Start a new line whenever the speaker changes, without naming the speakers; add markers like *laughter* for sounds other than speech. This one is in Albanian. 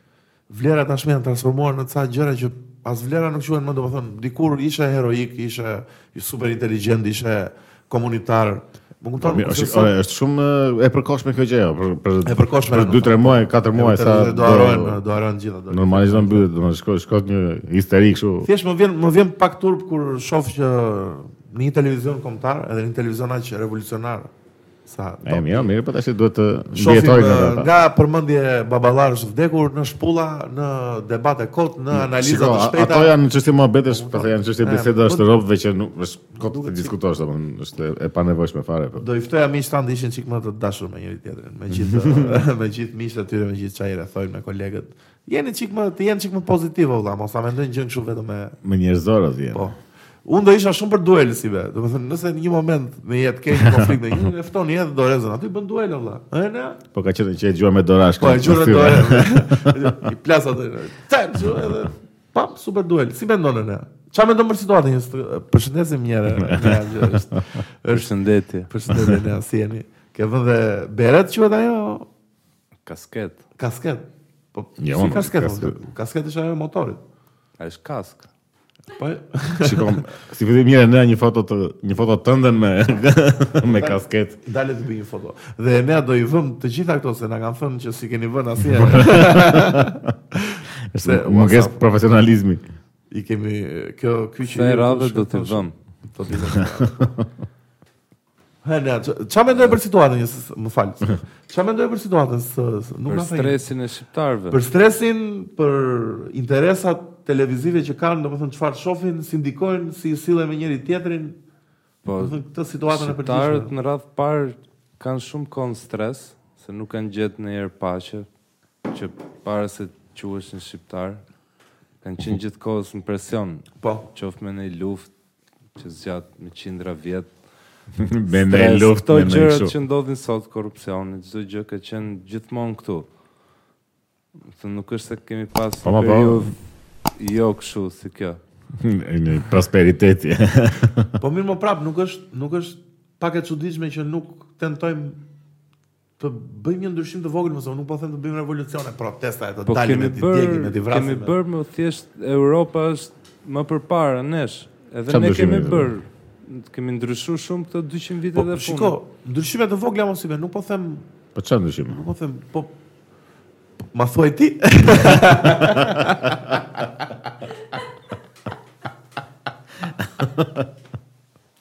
vlera tashme janë transformuar në ca gjëra që as vlera nuk quen më, do më thonë, dikur ishe heroik, ishe super inteligent, ishe komunitar. Më
Po
kupton?
mirë,
ose
është,
sot-
ore, është shumë ë, e përkohshme kjo gjë, jo, për për
E përkohshme, po.
për
nuk
2-3 muaj, 4 muaj sa
do harojnë, po. do harojnë gjitha. do-
Normalisht do mbyllet, do të shkoj shkoj një histeri kështu.
Thjesht më vjen më vjen pak turp kur shoh që në një televizion kombëtar edhe në një televizion aq revolucionar sa
E mirë, mirë, po tash duhet të
shohim
mbijetoj nga
uh,
ata.
nga përmendje baballarësh të vdekur në shpulla, në debate kot, në analiza
Hmm, Shiko,
të shpejta.
Ato janë çështje muhabetesh, pastaj janë çështje
E,
biseda
po-
shtëropëve që nuk është kot të diskutosh, domethënë është e- e panevojshme fare. Po.
Do i ftoja miq tan të ishin çik më të dashur me njëri tjetrin,
*laughs*
me gjithë eh, me gjithë miqtë atyre, me gjithë çajra thojnë me kolegët. Jeni çik më të jenë çik më pozitiv valla, mos ta mendojnë gjën kështu vetëm me
Me njerëzor atje.
po. Unë do isha shumë për duel si be. Do të thënë, nëse në një moment në jetë ke një konflikt në një, e fton një jetë dorezën, aty bën duel valla. E na,
Po ka qenë që e gjua me dorash.
po e
këtë
gjurë
fyra. *laughs*
dorezën. I plas atë. Tan, ju edhe pam super duel. Si mendon ne? Çfarë mendon për situatën? Ju st- Përshëndesim një
*laughs*
herë. Nea, që Është është
Përshëndetje.
përshëndetje ne si jeni. Ke vënë dhe beret quhet ajo
Kasket.
kasket. Po
Jo,
si
mo,
kasket.
kasket.
mo, Kasket është ajo e motorit.
A është kask?
Po *laughs*
*laughs* Shikom, si fillim mirë ne një foto të një foto tënde me me *laughs* kasket.
Dale të bëj një foto. Dhe ne do i vëm të gjitha këto se na kanë thënë që si keni vënë asnjëherë.
*laughs* Është mungesë profesionalizmi. *laughs*
I kemi kjo ky që
Sa e radhe do t'i vëm.
Do t'i vëm. Ha, ne, ç'a mendoj për situatën, jës- më
*laughs*
fal. Ç'a mendoj për situatën? së- së- Nuk
Për
na thënë.
stresin e shqiptarëve.
Për stresin, për interesat televizive që kanë, domethënë çfarë shohin, si ndikojnë, si sillen me njëri tjetrin,
Po,
domethënë këtë situatën e
shqiptarët
përgjithshme.
në radhë parë kanë shumë konë stres, se nuk kanë gjetë në erë pashe, që para se të quheshin shqiptar, kanë qenë gjithë kohës në presion,
Po.
qoftë me në luftë, që zgjatë me qindra vjetë,
Me në
Stres,
luftë
këto
me në
gjërat
*laughs* kështu.
që ndodhin sot korrupsioni, çdo gjë ka qenë gjithmonë këtu. Të nuk është se kemi pas
Po, po, po.
periudhë jo kështu si kjo.
Në prosperiteti.
*laughs*
Po mirë më prap, nuk është nuk është pak e çuditshme që nuk tentojmë të bëjmë një ndryshim të vogël, mëse nuk po them të bëjmë revolucione, protesta e të
Po
dalim
kemi
me të
bër,
djegim me të vrasim.
kemi bër më thjesht Europa është më përpara nesh. Edhe
Qa
ne
ndryshimi
kemi
kemi
bër. Kemi ndryshuar shumë këto 200 vite
Po
dhe punë.
shiko, ndryshime të vogla mos i bën, nuk po them,
Po çfarë ndryshim?
nuk po them, po Ma thuaj ti? *laughs*